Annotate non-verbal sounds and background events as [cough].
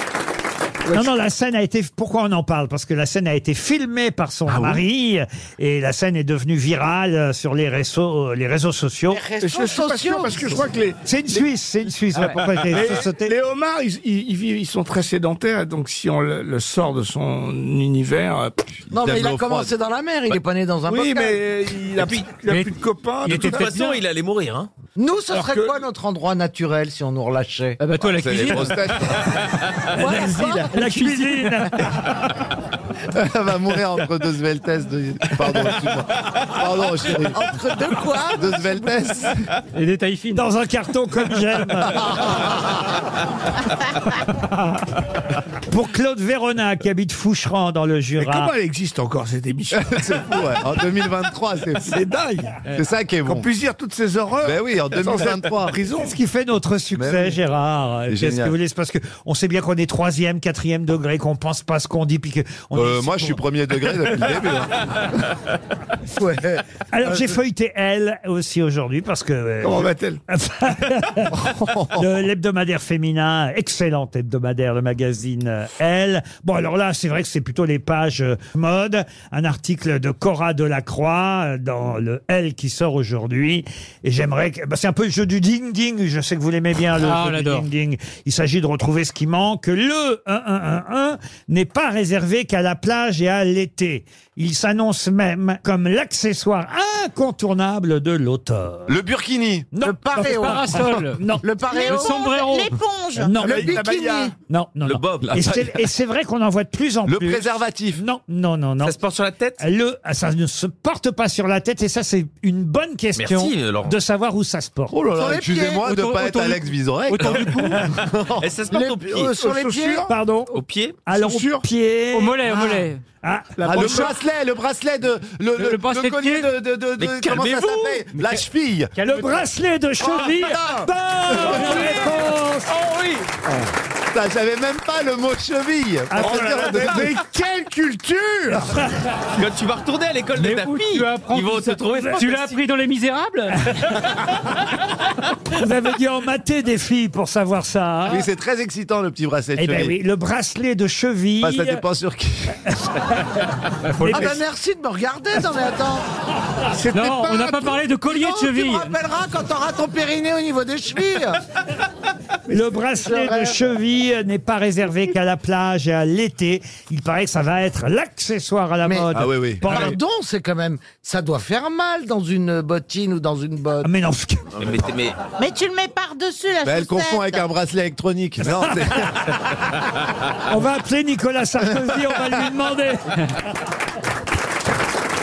Non, non, la scène a été. Pourquoi on en parle Parce que la scène a été filmée par Ah son mari et la scène est devenue virale euh, sur les réseaux, les réseaux sociaux. Et je suis pas sûr parce que je crois que les. C'est une [laughs] Suisse, c'est une Suisse. ouais, pourquoi j'ai fait sauter Les, les homards, ils, ils- ils vivent- ils sont très sédentaires, donc si on le, le sort de son univers. euh, pff, Non, mais il a développe- commencé dans la mer, il est pas né dans un Oui, bocal. mais il a, plus- il a plus de copains. Il de était de toute toute façon, il [laughs] allait mourir. Hein. Nous, ce Alors serait que- quoi notre endroit naturel si on nous relâchait Ah bah toi, la cuisine. [laughs] Moi, la La, porte, cuisine. [laughs] Elle va mourir entre deux sveltes. de- Pardon, excuse-moi. Pardon, Oh, chérie. Entre deux quoi [laughs] Deux sveltes. Les détails fins. Dans un carton comme [laughs] j'aime. Pour Claude Vérona, qui habite Foucheran dans le Mais Jura. comment elle existe encore cette émission [laughs] C'est fou, ouais. En 2023, c'est fou. C'est dingue. C'est ça qui est Qu'on bon. puisse dire toutes ces horreurs. Ben oui, en sans être 2023. en prison. C'est ce qui fait notre succès, Mais oui. Gérard. Qu'est-ce génial. que vous voulez C'est parce que on sait bien qu'on est troisième, quatrième degré, qu'on pense pas ce qu'on dit, puis que on est Euh, ici moi, pour- je suis premier degré depuis le début. [laughs] hein. [laughs] Alors j'ai feuilleté elle aussi aujourd'hui parce que euh, Euh, Comment va-t-elle le- l'hebdomadaire féminin, excellent hebdomadaire, le magazine euh, Elle. Bon alors là, c'est vrai que c'est plutôt les pages euh, mode, un article de Cora Delacroix euh, dans le Elle qui sort aujourd'hui. Et j'aimerais que bah, c'est un peu le jeu du ding ding. Je sais que vous l'aimez bien le Ah, on jeu du l'adore. ding ding. Il s'agit de retrouver ce qui manque. Le 1111 n'est pas réservé qu'à la plage et à l'été. Il s'annonce même comme l'accessoire incontournable de l'auteur. Le burkini. Non, Le paréo. [laughs] Parasol. non, Le paréo. Le sombrero. L'éponge. non, La- Le la bikini. baïa. non, non. Le non. bob, la Et c'est- Et c'est vrai qu'on en voit de plus en Le plus. préservatif. Non, non, non, non. Ça se porte sur la tête Le, ah, ça ne se porte pas sur la tête et ça c'est une bonne question Merci, euh, Laurent. de savoir où ça se porte. Oh là Sur là, les excusez-moi pieds. de Autour- pas être autour du- Alex Vizorek. Autour du cou. [laughs] Et ça se porte Les- au pied. euh, sur les Chaussures. pieds. Pardon. Au pied Alors au chaussures. pied. Au mollet, au mollet. Ah, Ah, le bracelet, le bracelet de. Le, Le- le bracelet de collier pied. de. de, de, de- Mais comment ça calmez-vous. s'appelle La cheville. le bracelet de cheville. Oh, Bonne réponse. Ça, J'avais même pas le mot cheville. Ah, Pour oh là dire là, de- Mais quelle [laughs] culture Quand tu vas retourner à l'école de Mais ta où fille, tu apprends ils vont tout se ça [laughs] trouver. Tu l'as appris dans Les Misérables Vous avez dit en maté des filles pour savoir ça. hein Oui, c'est très excitant le petit bracelet de Eh ben cheville. oui, le bracelet de cheville. Enfin, ça dépend [laughs] sur qui. Ah bah merci de me regarder, non mais attends. C'était Non, pas on n'a un pas truc- parlé de collier de Non, Tu cheville. me rappelleras quand t'auras ton périnée au niveau [laughs] des chevilles. Le bracelet de cheville n'est pas réservé qu'à la plage et à l'été. Il paraît que ça va être l'accessoire à la mode. Ah Pendant- Pardon, c'est quand même. Ça doit faire mal dans une bottine ou dans une botte. Ah, mais non. Mais, mais- Mais tu le mets par-dessus la Bah, chaussette. elle confond avec un bracelet électronique. Non, c'est- On va appeler Nicolas Sarkozy, on va lui [laughs] [laughs] demander.